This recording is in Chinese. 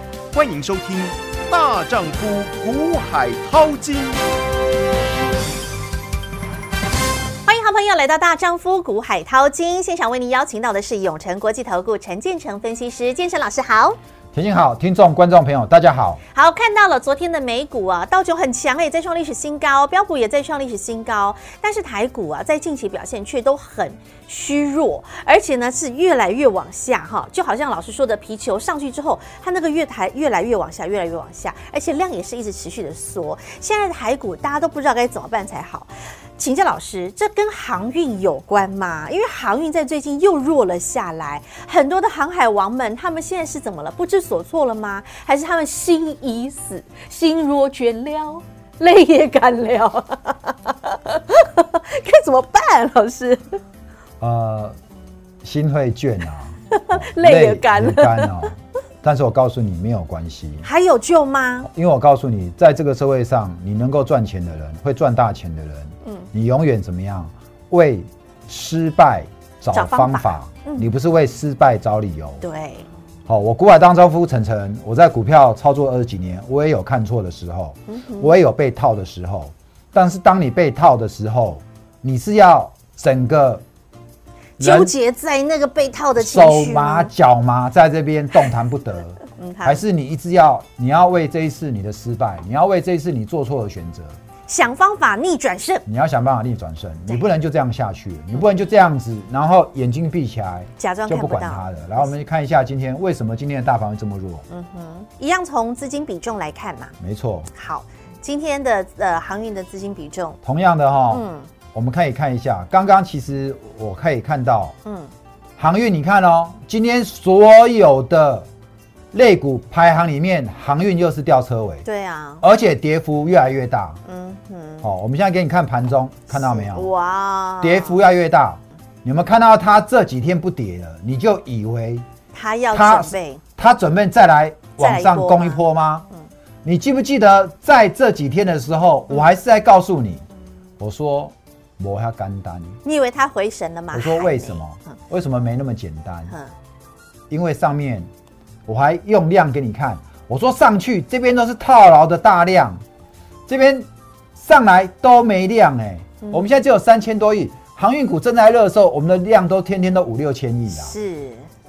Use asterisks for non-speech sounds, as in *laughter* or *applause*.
欢迎收听《大丈夫股海淘金》。欢迎好朋友来到大丈夫股海淘金现场，为您邀请到的是永诚国际投顾陈建成分析师，建成老师好。田径好，听众、观众朋友，大家好。好，看到了昨天的美股啊，道琼很强哎，在创历史新高，标普也在创历史新高，但是台股啊，在近期表现却都很虚弱，而且呢是越来越往下哈，就好像老师说的皮球上去之后，它那个月台越来越往下，越来越往下，而且量也是一直持续的缩。现在的台股大家都不知道该怎么办才好。请教老师，这跟航运有关吗？因为航运在最近又弱了下来，很多的航海王们，他们现在是怎么了？不知所措了吗？还是他们心已死，心若倦了，泪也干了， *laughs* 该怎么办？老师，呃，心会倦 *laughs* 啊，哦泪也干了泪干哦。但是我告诉你，没有关系，还有救吗？因为我告诉你，在这个社会上，你能够赚钱的人，会赚大钱的人，嗯你永远怎么样？为失败找找方方法，法嗯你不是为失败找理由。对，好、我股海当招夫晨晨，我在股票操作二十几年，我也有看错的时候，嗯我也有被套的时候。但是当你被套的时候，你是要整个人纠结在那个被套的情手绪麻吗？脚麻，在这边动弹不得，嗯， *laughs* 好还，是你一直要你要为这一次你的失败，你要为这一次你做错的选择，想方法逆转胜，你要想办法逆转胜，对你不能就这样下去，你不能就这样子，然后眼睛闭起来假装就看不不管到它。了。然后我们看一下今天为什么今天的大盘会这么弱？嗯一样从资金比重来看嘛。没错，好，今天的呃航运的资金比重，同样的哈、嗯我们可以看一下，刚刚其实我可以看到嗯，航运，你看哦，今天所有的类股排行里面，航运又是掉车尾，对啊，而且跌幅越来越大。嗯哼，好、我们现在给你看盘中，看到没是有？哇，跌幅越来越大。你有没有看到它这几天不跌了？你就以为他要它准备，它准备再来往上再来一波吗嗯攻一波吗？你记不记得在这几天的时候，我还是在告诉你，我说我要干单。你以为他回神了吗？我说为什么还没？为什么没那么简单？嗯，因为上面我还用量给你看，我说上去这边都是套牢的大量，这边上来都没量哎、我们现在只有三千多亿，航运股正在热的时候，我们的量都天天都五六千亿啊，是，